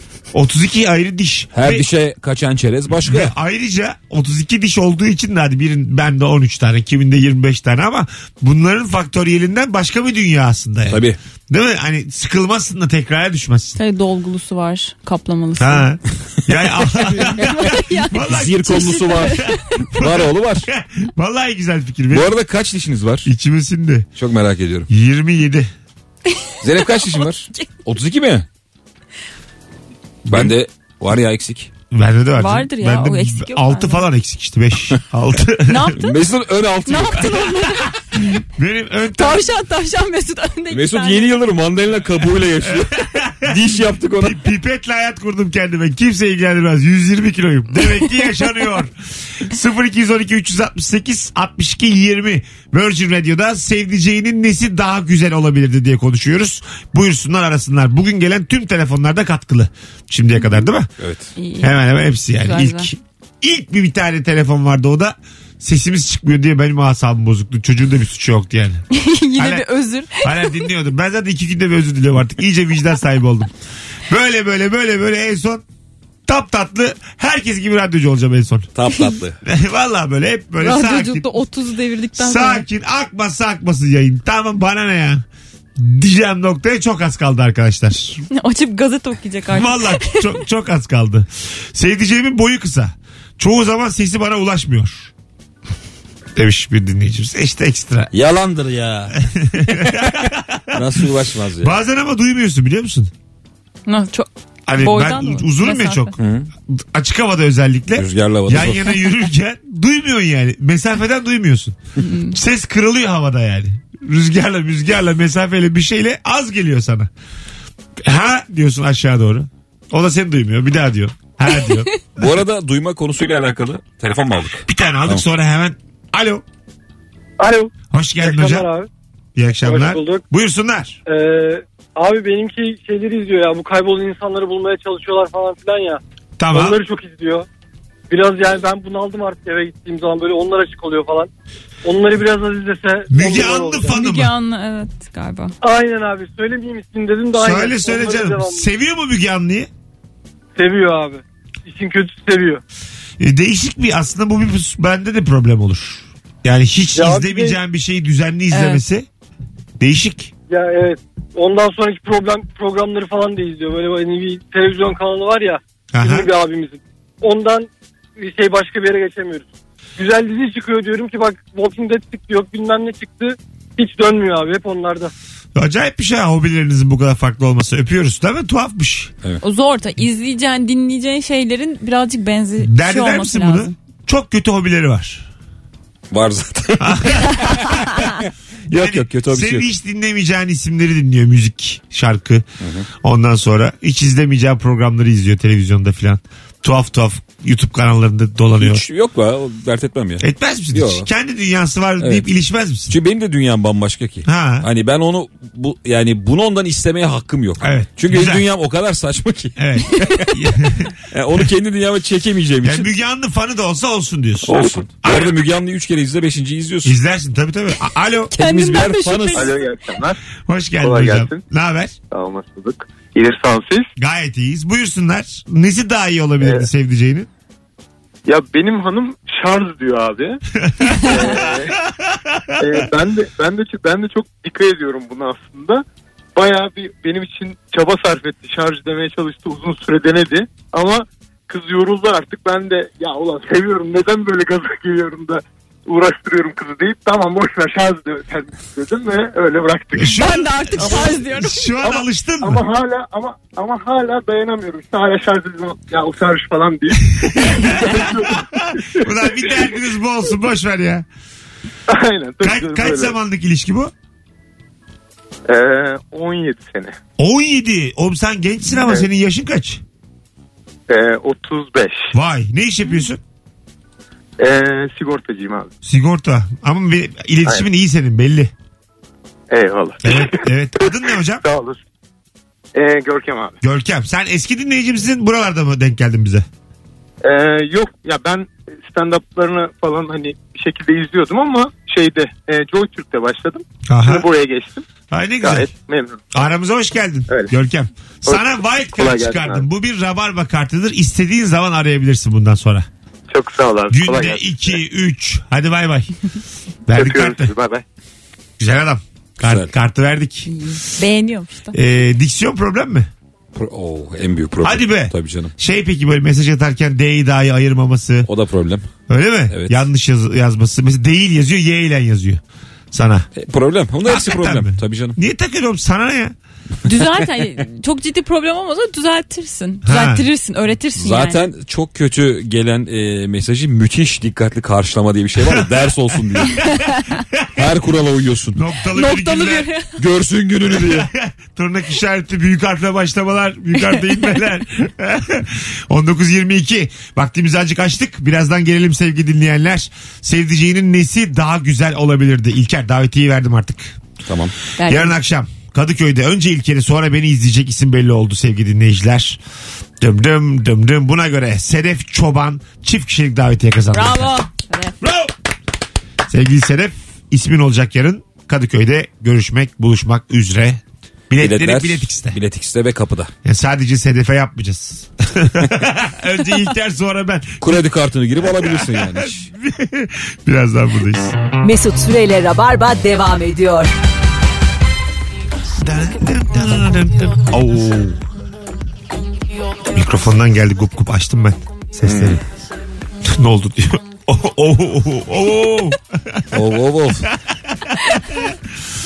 32 ayrı diş. Her Ve- dişe kaçan çerez Ve başka. ayrıca 32 diş olduğu için de hadi birin bende 13 tane kiminde 25 tane ama bunların faktöriyelinden başka bir dünya aslında yani. Tabii. Değil mi? Hani sıkılmazsın da tekrara düşmezsin. Tabii Şey, dolgulusu var. Kaplamalısı. Ha. Yani vallahi, Zirkonlusu var. var oğlu var. vallahi güzel fikir. Bu Benim arada kaç dişiniz var? İçime sindi. Çok merak ediyorum. 27. Zeynep kaç dişin var? 32 mi? Ben de var ya eksik. Bende de var. Vardır ya, Bende o eksik yok 6 bende. falan eksik işte 5. 6. Ne yaptın? Mesut ön altı. ne yok. yaptın onları? Benim ön taraf Tavşan tavşan Mesut önde Mesut yeni yılları mandalina kabuğuyla yaşıyor. Diş yaptık ona. pipetle hayat kurdum kendime. Kimse ilgilendirmez. 120 kiloyum. Demek ki yaşanıyor. 0212 368 62 20 Virgin Radio'da sevdiceğinin nesi daha güzel olabilirdi diye konuşuyoruz. Buyursunlar arasınlar. Bugün gelen tüm telefonlarda katkılı. Şimdiye kadar değil mi? Evet. Hemen hemen hepsi yani. Güzel, ilk, güzel. ilk bir, bir tane telefon vardı o da sesimiz çıkmıyor diye benim asabım bozuktu. Çocuğun da bir suçu yoktu yani. Yine Hala- bir özür. Hala dinliyordum. Ben zaten iki günde bir özür diliyorum artık. İyice vicdan sahibi oldum. Böyle böyle böyle böyle en son tap tatlı herkes gibi radyocu olacağım en son. Tap tatlı. Vallahi böyle hep böyle sakin. Radyoculukta 30 devirdikten sonra. Sakin akmasa akmasın yayın. Tamam bana ne ya. Diyeceğim noktaya çok az kaldı arkadaşlar. Açıp gazete okuyacak artık. Vallahi çok, çok az kaldı. Sevdiceğimin boyu kısa. Çoğu zaman sesi bana ulaşmıyor. Demiş bir dinleyicimiz. İşte ekstra. Yalandır ya. Nasıl ulaşmaz ya? Bazen ama duymuyorsun biliyor musun? Nah, çok Hani Boydan ben mı? uzunum ya Mesafe. çok. Açık havada özellikle. Rüzgarla havada Yan zor. yana yürürken duymuyorsun yani. Mesafeden duymuyorsun. Ses kırılıyor havada yani. Rüzgarla rüzgarla mesafeyle bir şeyle az geliyor sana. Ha diyorsun aşağı doğru. O da seni duymuyor. Bir daha diyor. Ha diyor. Bu arada duyma konusuyla alakalı telefon mu aldık? bir tane aldık sonra hemen. Alo. Alo. Hoş geldin iyi hocam. akşamlar abi. İyi akşamlar. Hoş bulduk. Buyursunlar. Ee, abi benimki şeyleri izliyor ya. Bu kaybolan insanları bulmaya çalışıyorlar falan filan ya. Tamam. Onları çok izliyor. Biraz yani ben bunaldım artık eve gittiğim zaman böyle onlar açık oluyor falan. Onları biraz az izlese. Müge on numara Anlı olacak. fanı Müge mı? Anlı evet galiba. Aynen abi söylemeyeyim ismini dedim de aynen. Söyle söyle Onlara canım. devam. Seviyor mu Müge Anlı'yı? Seviyor abi. İşin kötüsü seviyor. E, değişik bir aslında bu bir bende de problem olur. Yani hiç Ya bir de- izlemeyeceğim bir şeyi düzenli izlemesi değişik. Ya evet. Ondan sonraki problem programları falan da izliyor. Böyle hani bir televizyon kanalı var ya. Aha. Bizim bir abimizin. Ondan bir şey başka bir yere geçemiyoruz. Güzel dizi çıkıyor diyorum ki bak Walking Dead çıktı yok bilmem ne çıktı. Hiç dönmüyor abi hep onlarda. Acayip bir şey ha, hobilerinizin bu kadar farklı olması. Öpüyoruz değil mi? Tuhafmış. O zor da izleyeceğin dinleyeceğin şeylerin birazcık benzi Dert şey eder olması misin lazım. bunu? Çok kötü hobileri var. Var zaten. yok Yani yok kötü bir şey Senin yok. Hani hiç dinlemeyeceğin isimleri dinliyor müzik, şarkı. Ondan sonra hiç izlemeyeceğin programları izliyor televizyonda filan. Tuhaf tuhaf YouTube kanallarında dolanıyor. Hiç yok be o dert etmem ya. Etmez misin Yok. hiç? Kendi dünyası var Evet. deyip ilişmez misin? Çünkü benim de dünyam bambaşka ki. Ha. Hani ben onu bu yani bunu ondan istemeye hakkım yok. Evet. Çünkü benim Güzel. dünyam o kadar saçma ki. Evet. Yani onu kendi dünyama çekemeyeceğim yani için. Müge Anlı fanı da olsa olsun diyorsun. Olsun. Bu arada Müge Anlı'yı 3 kere izle 5. izliyorsun. İzlersin tabii tabii. A- Alo. Hepimiz Kendimden de fanız. şüpheliyim. Alo iyi akşamlar. Hoş geldin Kolay hocam. gelsin. Ne haber? Sağ olun, hoş bulduk. İyidir sağ olun siz. Gayet iyiyiz. Buyursunlar. Nesi daha iyi olabilirdi Evet. sevdiceğinin? Ya benim hanım şarj diyor abi. Ee, e, ben de ben de çok- ben de çok dikkat ediyorum buna aslında. Bayağı bir benim için çaba sarf etti. Şarj demeye çalıştı. Uzun süre denedi. Ama kız yoruldu artık. Ben de ya ulan seviyorum. Neden böyle gaza geliyorum da uğraştırıyorum kızı deyip tamam boş ver şarj de, sen dedim ve öyle bıraktık. Şu an, Ben de artık şarj diyorum. şu an Ama- alıştın mı? Ama hala ama ama hala dayanamıyorum. İşte hala şarj ediyorum. Ya o şarj falan diye. Ulan bir derdiniz bu olsun boş ver ya. Aynen. tabii Kaç, canım, kaç böyle. zamanlık ilişki bu? Ee, 17 sene. 17. Oğlum sen gençsin ama Evet. senin yaşın kaç? Ee, 35. Vay ne iş yapıyorsun? Ee, sigortacıyım abi. Sigorta. Ama bir, iletişimin iyi senin belli. Eyvallah. Evet evet. Adın ne hocam? Sağ olasın. Ee, Görkem abi. Görkem. Sen eski dinleyicimizin buralarda mı denk geldin bize? Ee, yok ya ben stand-up'larını falan hani bir şekilde izliyordum ama şeyde e, Joy Türk'te başladım. Aha. Şimdi buraya geçtim. Ay ne güzel. Gayet memnun. Aramıza hoş geldin Öyle. Görkem. Sana wild card Kolay gelsin çıkardım. abi. Bu bir rabarba kartıdır. İstediğin zaman arayabilirsin bundan sonra. Çok sağ ol abi. Kolay Günde gelsin. 2, 3. Hadi bay bay. Verdik Öpüyorum kartı. sizi. Bay bay. Güzel adam. Kart- Güzel. Kartı verdik. Beğeniyorum işte. Ee, diksiyon problem mi? Pro- Oo, en büyük problem. Hadi be. Tabii canım. Şey peki böyle mesaj atarken D'yi dahi ayırmaması. O da problem. Öyle mi? Evet. Yanlış yaz- yazması. Mesela değil yazıyor Y ile yazıyor. Sana. E, problem. Bunlar hepsi Hakikaten problem. mi? Tabii canım. Niye takıyorsun oğlum? sana ne ya? Düzelt hani çok ciddi problem olmasa düzeltirsin. Düzelttirirsin, öğretirsin yani. Zaten çok kötü gelen e, mesajı müthiş dikkatli karşılama diye bir şey var ya ders olsun diye. Her kurala uyuyorsun. Noktalı, Noktalı virgüller, bir. Görsün gününü diye. Tırnak işareti büyük harfle başlamalar, büyük harfle inmeler. 19.22. Vaktimizi azıcık açtık. Birazdan gelelim sevgili dinleyenler. Sevdiceğinin nesi daha güzel olabilirdi? İlker davetiyi verdim artık. tamam. Yani Yarın akşam Kadıköy'de önce İlker'i sonra beni izleyecek isim belli oldu sevgili dinleyiciler. Dım dım dım dım. Buna göre Sedef Çoban çift kişilik davetiye kazandı. Bravo. Bravo. Sevgili Sedef ismin olacak yarın Kadıköy'de görüşmek buluşmak üzere. Biletleri Biletler, Bilet X'te. Bilet X'te ve kapıda. Yani sadece Sedef'e yapmayacağız. Önce İlker sonra ben. Kredi kartını girip alabilirsin yani. Birazdan buradayız. Mesut Süreyle Rabarba devam ediyor. Oo. Mikrofondan geldi gup gup açtım ben sesleri. ne oldu diyor. Oo, oo, oo, oo. Ov ov ov.